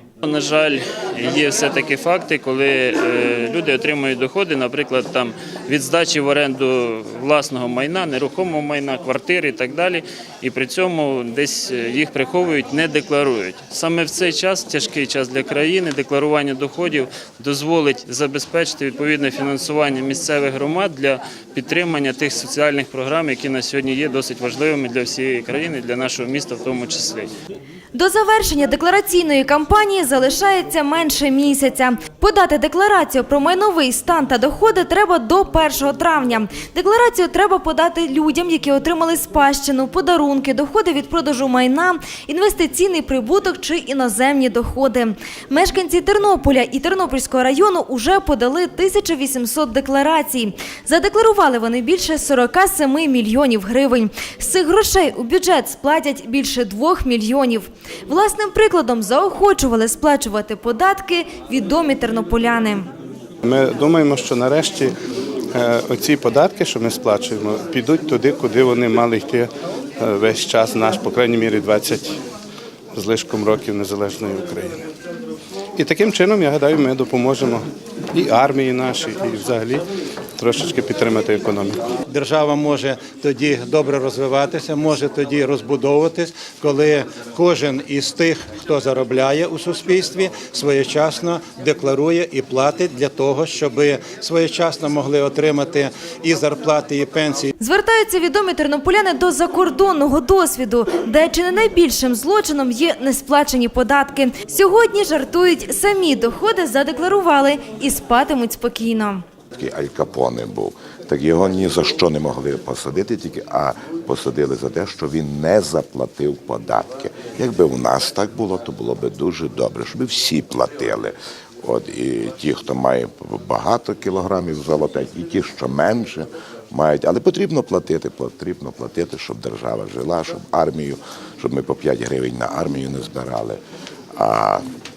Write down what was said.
На жаль, є все-таки факти, коли е, люди отримують доходи, наприклад, там від здачі в оренду власного майна, нерухомого майна, квартири і так далі, і при цьому десь е, їх приховують, не декларують. Саме в цей час, тяжкий час для країни, декларування доходів дозволить забезпечити відповідне фінансування місцевих громад для підтримання тих соціальних програм, які на сьогодні є досить важливими для всієї країни, для нашого міста в тому числі. До завершення деклараційної кампанії залишається менше місяця. Подати декларацію про майновий стан та доходи треба до 1 травня. Декларацію треба подати людям, які отримали спадщину, подарунки, доходи від продажу майна, інвестиційний прибуток чи іноземні доходи. Мешканці Тернополя і Тернопільського району уже подали 1800 декларацій. Задекларували вони більше 47 мільйонів гривень. З цих грошей у бюджет сплатять більше 2 мільйонів. Власним прикладом заохочували сплачувати податки відомі тернополяни. Ми думаємо, що нарешті е, оці податки, що ми сплачуємо, підуть туди, куди вони мали йти е, весь час, наш, по крайній мірі, 20 з лишком років незалежної України. І таким чином, я гадаю, ми допоможемо і армії нашій, і взагалі трошечки підтримати економіку. Держава може тоді добре розвиватися, може тоді розбудовуватись, коли кожен із тих, хто заробляє у суспільстві, своєчасно декларує і платить для того, щоб своєчасно могли отримати і зарплати, і пенсії. Звертаються відомі тернополяни до закордонного досвіду, де чи не найбільшим злочином є несплачені податки. Сьогодні жартують самі доходи задекларували і спатимуть спокійно. Такий Аль був. Так його ні за що не могли посадити, тільки а посадили за те, що він не заплатив податки. Якби у нас так було, то було б дуже добре, щоб всі платили. От і ті, хто має багато кілограмів золота, і ті, що менше мають, але потрібно платити, потрібно платити, щоб держава жила, щоб армію, щоб ми по 5 гривень на армію не збирали. А